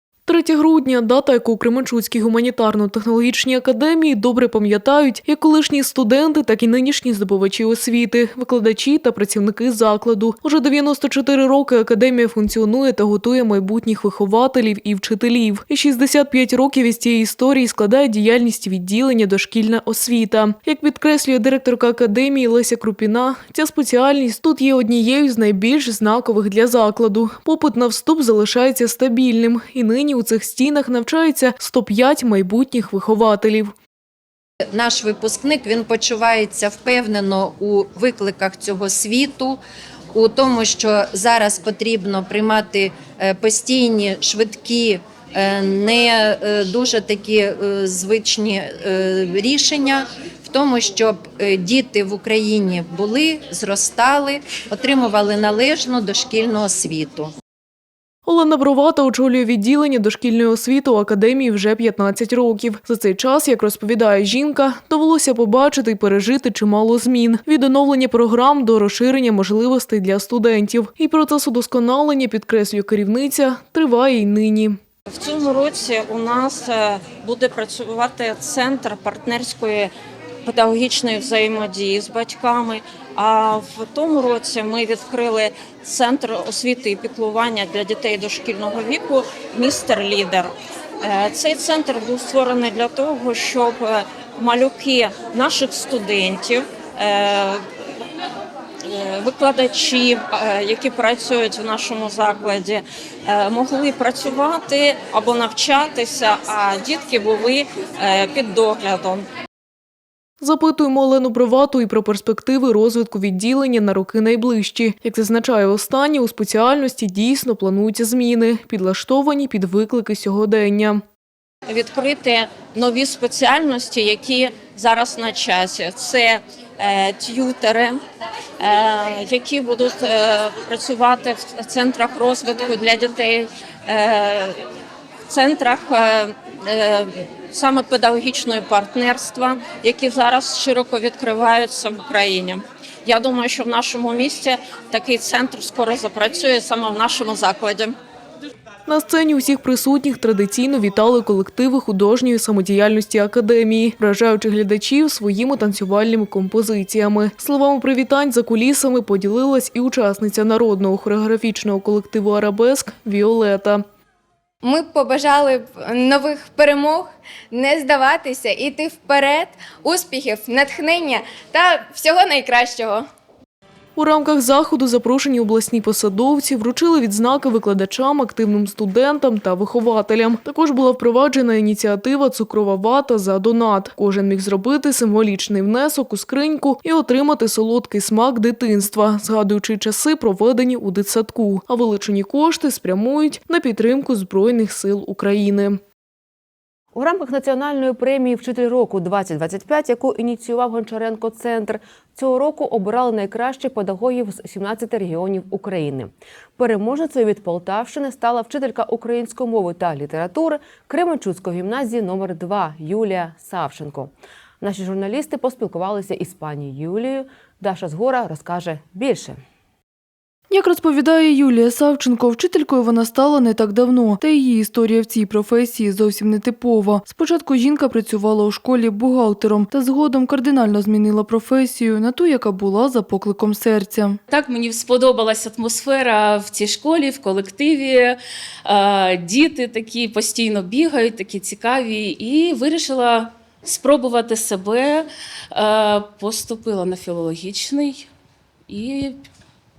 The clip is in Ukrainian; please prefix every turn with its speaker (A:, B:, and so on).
A: 3 грудня дата, яку у Кременчуцькій гуманітарно-технологічній академії добре пам'ятають як колишні студенти, так і нинішні здобувачі освіти, викладачі та працівники закладу. Уже 94 роки академія функціонує та готує майбутніх вихователів і вчителів. І 65 років із цієї історії складає діяльність відділення дошкільна освіта. Як підкреслює директорка академії Леся Крупіна, ця спеціальність тут є однією з найбільш знакових для закладу. Попит на вступ залишається стабільним, і нині у цих стінах навчаються 105 майбутніх вихователів.
B: Наш випускник він почувається впевнено у викликах цього світу, у тому, що зараз потрібно приймати е, постійні, швидкі, е, не е, дуже такі звичні рішення. В тому, щоб діти в Україні були, зростали, отримували належну дошкільну освіту.
A: Олена Бровата очолює відділення дошкільної освіти у академії вже 15 років. За цей час, як розповідає жінка, довелося побачити і пережити чимало змін від оновлення програм до розширення можливостей для студентів. І процес удосконалення, підкреслює керівниця, триває й нині.
C: В цьому році у нас е, буде працювати центр партнерської педагогічної взаємодії з батьками. А в тому році ми відкрили центр освіти і піклування для дітей дошкільного віку Містер Лідер. Е, Цей центр був створений для того, щоб е, малюки наших студентів. е, Викладачі, які працюють в нашому закладі, могли працювати або навчатися, а дітки були під доглядом.
A: Запитуємо Олену Бровату і про перспективи розвитку відділення на роки найближчі. Як зазначає останнє, у спеціальності дійсно плануються зміни, підлаштовані під виклики сьогодення.
C: Відкрити нові спеціальності, які зараз на часі. Це е, т'ютери, е, які будуть е, працювати в центрах розвитку для дітей, е, в центрах е, е, саме педагогічного партнерства, які зараз широко відкриваються в Україні. Я думаю, що в нашому місті такий центр скоро запрацює саме в нашому закладі.
A: На сцені усіх присутніх традиційно вітали колективи художньої самодіяльності академії, вражаючи глядачів своїми танцювальними композиціями. Словами привітань за кулісами поділилась і учасниця народного хореографічного колективу Арабеск Віолета.
D: Ми побажали б нових перемог, не здаватися, іти вперед, успіхів, натхнення та всього найкращого.
A: У рамках заходу запрошені обласні посадовці вручили відзнаки викладачам, активним студентам та вихователям. Також була впроваджена ініціатива Цукрова вата за донат. Кожен міг зробити символічний внесок у скриньку і отримати солодкий смак дитинства, згадуючи часи, проведені у дитсадку. А вилучені кошти спрямують на підтримку Збройних сил України.
E: У рамках національної премії Вчитель року 2025, яку ініціював Гончаренко Центр, цього року обирали найкращих педагогів з 17 регіонів України. Переможницею від Полтавщини стала вчителька української мови та літератури Кременчуцької гімназії номер 2 Юлія Савченко. Наші журналісти поспілкувалися із пані Юлією. Даша Згора розкаже більше.
F: Як розповідає Юлія Савченко, вчителькою вона стала не так давно, та її історія в цій професії зовсім не типова. Спочатку жінка працювала у школі бухгалтером та згодом кардинально змінила професію на ту, яка була за покликом серця.
G: Так мені сподобалась атмосфера в цій школі, в колективі. Е, Діти такі постійно бігають, такі цікаві, і вирішила спробувати себе. Е, Поступила на філологічний і